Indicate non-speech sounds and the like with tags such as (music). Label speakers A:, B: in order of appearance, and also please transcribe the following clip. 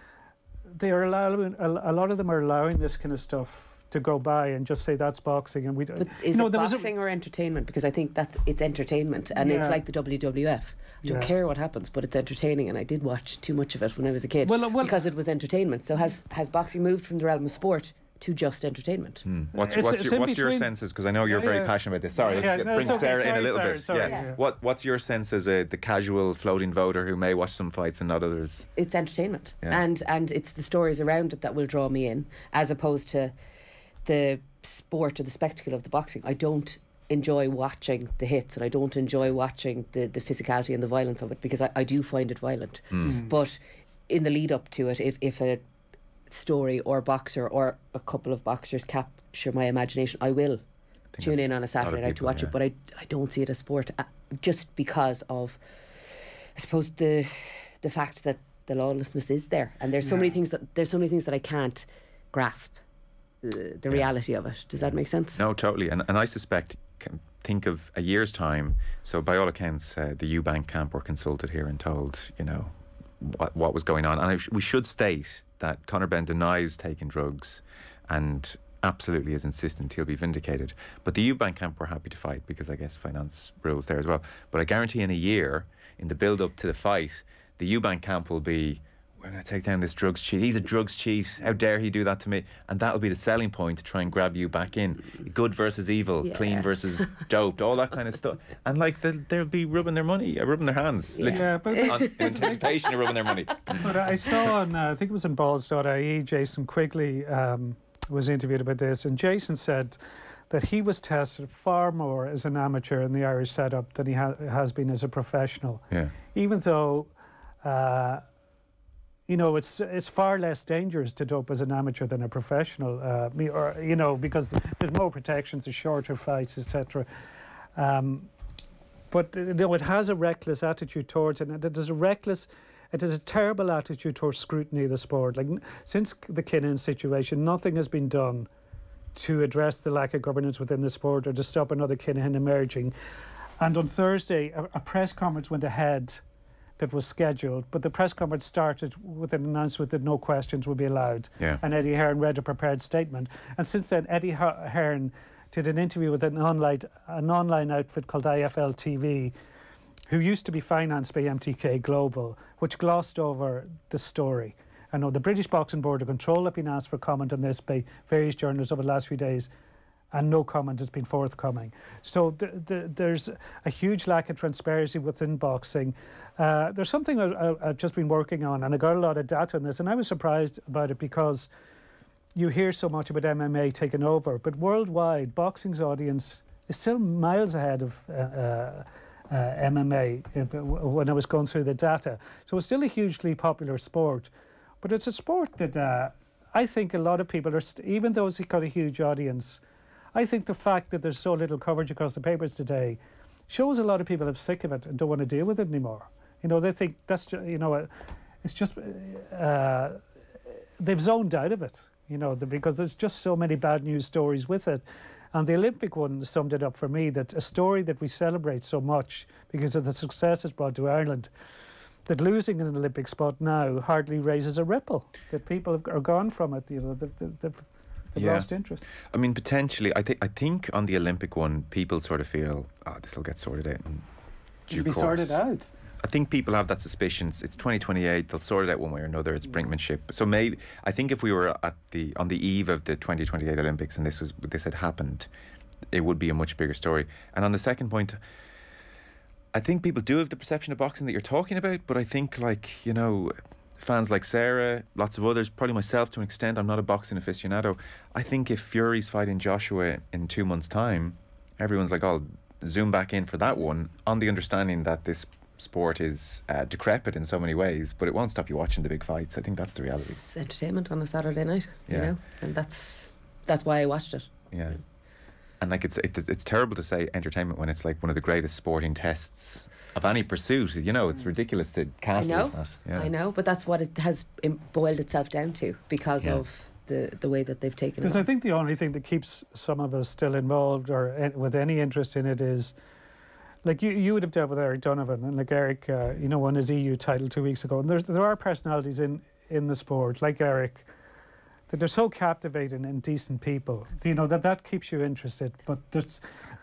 A: they are allowing a, a lot of them are allowing this kind of stuff to go by and just say that's boxing, and we.
B: But is
A: you know,
B: it
A: there was a-
B: boxing or entertainment? Because I think that's it's entertainment, and it's like the WWF. I don't
A: Yeah.
B: care what happens, but it's entertaining, and I did watch too much of it when I was a kid
A: Well, uh, well-
B: because it was entertainment. So has has boxing moved from the realm of sport to just entertainment?
C: Hmm. What's,
A: It's-
C: what's,
A: it's
C: your,
A: in
C: what's your
A: between-
C: senses? Because I know you're
A: Yeah,
C: very
A: yeah.
C: passionate about this. Sorry,
A: Yeah, no,
C: bring
A: it's okay.
C: Sarah in a little
A: sorry,
C: bit.
A: sorry,
C: yeah.
B: yeah.
C: What What's your sense as a, the casual floating voter who may watch some fights and not others?
B: It's entertainment,
C: Yeah.
B: and and it's the stories around it that will draw me in, as opposed to the sport or the spectacle of the boxing. I don't enjoy watching the hits and I don't enjoy watching the, the physicality and the violence of it because I, I do find it violent. Hmm. Hmm. But in the lead up to it, if, if a story or boxer or a couple of boxers capture my imagination, I will tune in on a Saturday night to watch
C: yeah.
B: it. But I, I don't see it as sport uh, just because of, I suppose, the the fact that the lawlessness is there and there's so many things that there's so many things that I can't grasp uh, the, the reality of it. Does that make sense?
C: No, totally. And and I suspect, think of a year's time. So, by all accounts, uh, the Eubank camp were consulted here and told, you know, what, what was going on. And sh- we should state that Conor Benn denies taking drugs and absolutely is insistent he'll be vindicated. But the Eubank camp were happy to fight because I guess finance rules there as well. But I guarantee in a year, in the build up to the fight, the Eubank camp will be we're going to take down this drugs cheat. He's a drugs cheat. How dare he do that to me? And that'll be the selling point to try and grab you back in. Good versus evil,
B: Yeah.
C: clean versus (laughs) doped, all that kind of stuff. And like they'll, they'll be rubbing their money, uh, rubbing their hands,
B: Yeah.
C: literally,
A: Yeah, but
C: on, in (laughs) anticipation of rubbing their money.
A: But I saw on, uh, I think it was in balls.ie, Jason Quigley um, was interviewed about this, and Jason said that he was tested far more as an amateur in the Irish setup than he ha- has been as a professional.
C: Yeah.
A: Even though, uh, you know, it's it's far less dangerous to dope as an amateur than a professional, uh, or you know, because there's more protections, there's shorter fights, etc. Um, but uh, you know, it has a reckless attitude towards it, and it is a reckless. It is a terrible attitude towards scrutiny of the sport. Like since the Kinahan situation, nothing has been done to address the lack of governance within the sport or to stop another Kinahan emerging. And on Thursday, a, a press conference went ahead that was scheduled, but the press conference started with an announcement that no questions would be allowed.
C: Yeah.
A: And Eddie Hearn read a prepared statement. And since then, Eddie Hearn did an interview with an online, an online outfit called IFL TV, who used to be financed by MTK Global, which glossed over the story. I know the British Boxing Board of Control have been asked for comment on this by various journalists over the last few days, and no comment has been forthcoming. So th- th- there's a huge lack of transparency within boxing. Uh, there's something I, I've just been working on, and I got a lot of data on this, and I was surprised about it because you hear so much about MMA taking over, but worldwide, boxing's audience is still miles ahead of uh, uh, uh, MMA uh, when I was going through the data. So it's still a hugely popular sport, but it's a sport that uh, I think a lot of people are, even though it's got a huge audience, I think the fact that there's so little coverage across the papers today shows a lot of people are sick of it and don't want to deal with it anymore. You know, they think that's, you know, uh, it's just, uh, they've zoned out of it, you know, because there's just so many bad news stories with it. And the Olympic one summed it up for me that a story that we celebrate so much because of the success it's brought to Ireland, that losing an Olympic spot now hardly raises a ripple, that people are gone from it, you know, they've, they've, they've they've
C: Yeah.
A: lost interest.
C: I mean, potentially, I think I think on the Olympic one, people sort of feel, oh, this will get sorted out. In due
A: It'll be
C: course.
A: sorted out.
C: I think people have that suspicion. It's it's 2028. They'll sort it out one way or another. It's brinkmanship. So maybe I think if we were at the on the eve of the 2028 Olympics and this was this had happened, it would be a much bigger story. And on the second point, I think people do have the perception of boxing that you're talking about, but I think like you know. Fans like Sarah, lots of others, probably myself to an extent. I'm not a boxing aficionado. I think if Fury's fighting Joshua in two months' time, everyone's like, "I'll zoom back in for that one," on the understanding that this sport is uh, decrepit in so many ways, but it won't stop you watching the big fights. I think that's the reality.
B: It's entertainment on a Saturday night, you know, and that's that's why I watched it.
C: Yeah. And like it's it, it's terrible to say entertainment when it's like one of the greatest sporting tests of any pursuit. You know, it's ridiculous to cast it
B: know.
C: as that. Yeah.
B: I know, but that's what it has boiled itself down to because
C: Yeah.
B: of the the way that they've taken it.
A: Because I think the only thing that keeps some of us still involved or with any interest in it is, like you, you would have dealt with Eric Donovan and like Eric, uh, you know, won his EU title two weeks ago. And there's, there are personalities in, in the sport, like Eric, that they're so captivating and decent people. You know that that keeps you interested. But there's